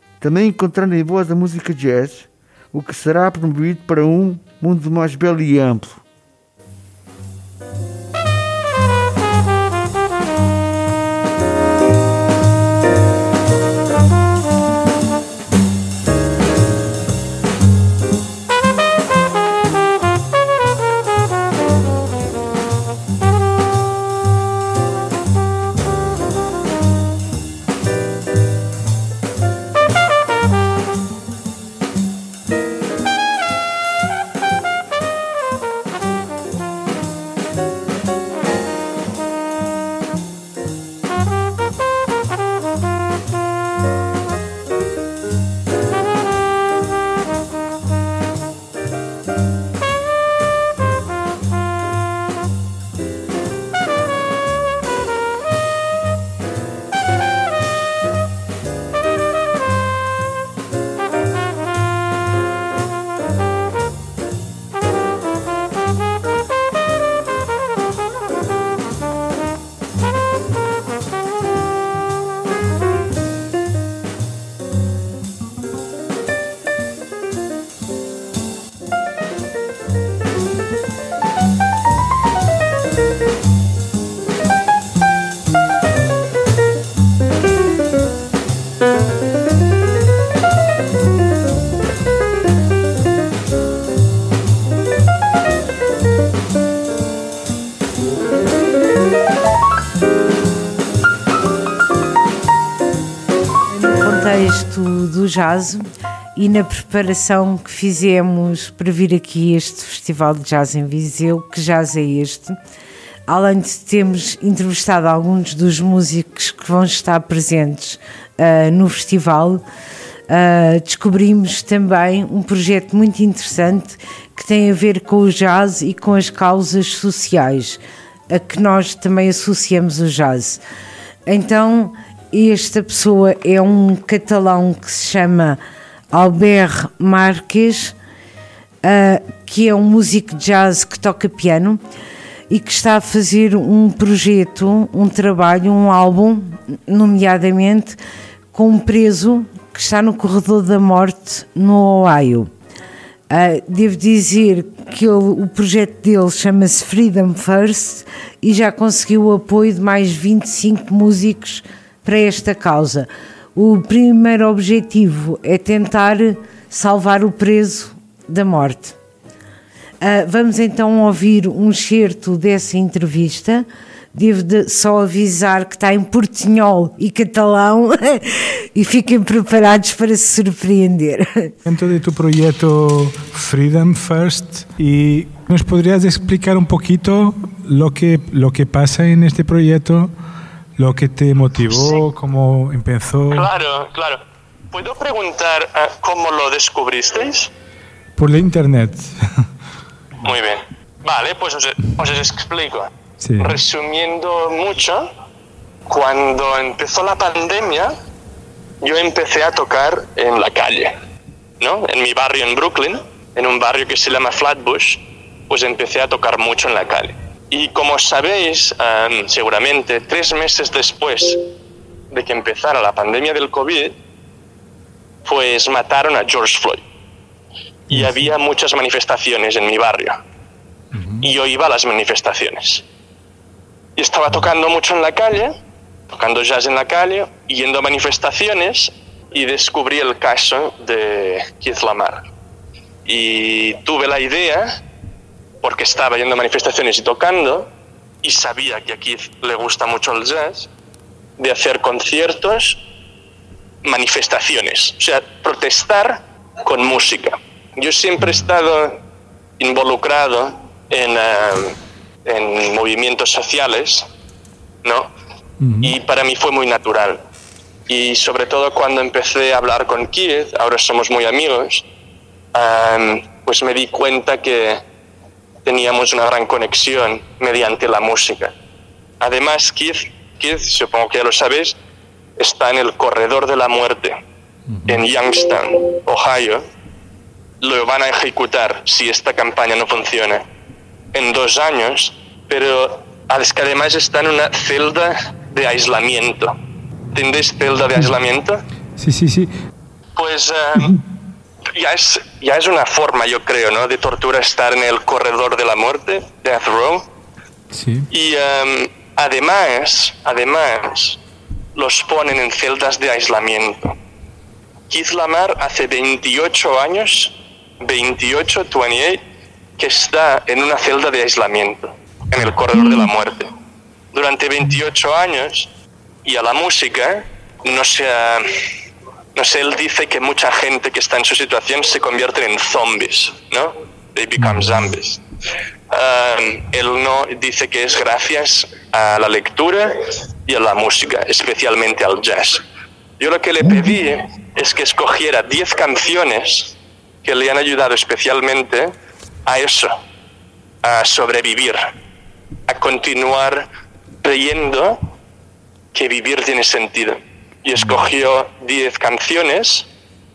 Também encontrando em voz a música jazz, o que será promovido para um mundo mais belo e amplo. Contexto do jazz e na preparação que fizemos para vir aqui este Festival de Jazz em Viseu, que jazz é este? Além de termos entrevistado alguns dos músicos que vão estar presentes uh, no festival, uh, descobrimos também um projeto muito interessante que tem a ver com o jazz e com as causas sociais, a que nós também associamos o jazz. Então, esta pessoa é um catalão que se chama Albert Marques, uh, que é um músico de jazz que toca piano e que está a fazer um projeto, um trabalho, um álbum, nomeadamente com um preso que está no corredor da morte no Ohio. Uh, devo dizer que ele, o projeto dele chama-se Freedom First e já conseguiu o apoio de mais 25 músicos para esta causa. O primeiro objetivo é tentar salvar o preso da morte. Uh, vamos então ouvir um excerto dessa entrevista. Devo de só avisar que está em portunhol e catalão e fiquem preparados para se surpreender. Dentro de tu proyecto Freedom First y nos podrías explicar un poquito lo que que pasa en este proyecto, lo que te motivó, cómo empezó. Claro, claro. ¿Puedo preguntar eh, cómo lo descubristeis? Por la internet. Muy bien. Vale, pues os, os explico. Sí. Resumiendo mucho, cuando empezó la pandemia, yo empecé a tocar en la calle, ¿no? En mi barrio en Brooklyn, en un barrio que se llama Flatbush, pues empecé a tocar mucho en la calle. Y como sabéis, em, seguramente tres meses después de que empezara la pandemia del COVID, pues mataron a George Floyd. Y había muchas manifestaciones en mi barrio. Y yo iba a las manifestaciones. Y estaba tocando mucho en la calle, tocando jazz en la calle, yendo a manifestaciones, y descubrí el caso de Keith Lamar. Y tuve la idea, porque estaba yendo a manifestaciones y tocando, y sabía que a Keith le gusta mucho el jazz, de hacer conciertos, manifestaciones, o sea, protestar con música. Yo siempre he estado involucrado en, eh, en movimientos sociales, ¿no? Y para mí fue muy natural. Y sobre todo cuando empecé a hablar con Keith, ahora somos muy amigos, em, pues me di cuenta que teníamos una gran conexión mediante la música. Además, Keith, Keith, supongo que ya lo sabéis, está en el corredor de la muerte, en Youngstown, Ohio. Lo van a ejecutar si esta campaña no funciona en dos años, pero es que además está en una celda de aislamiento. ¿Entendéis celda de aislamiento? Sí, sí, sí. Pues eh, ya, es, ya es una forma, yo creo, ¿no? de tortura estar en el corredor de la muerte, Death Row. Sí. Y em, además, además, los ponen en celdas de aislamiento. Keith Lamar hace 28 años, 28, 28, que está en una celda de aislamiento, en el corredor de la muerte. Durante 28 años, y a la música, no se ha- no sé, él dice que mucha gente que está en su situación se convierte en zombies, ¿no? They become zombies. um, él no dice que es gracias a la lectura y a la música, especialmente al jazz. Yo lo que le pedí es que escogiera 10 canciones que le han ayudado especialmente a eso, a sobrevivir, a continuar creyendo que vivir tiene sentido. Y escogió 10 canciones,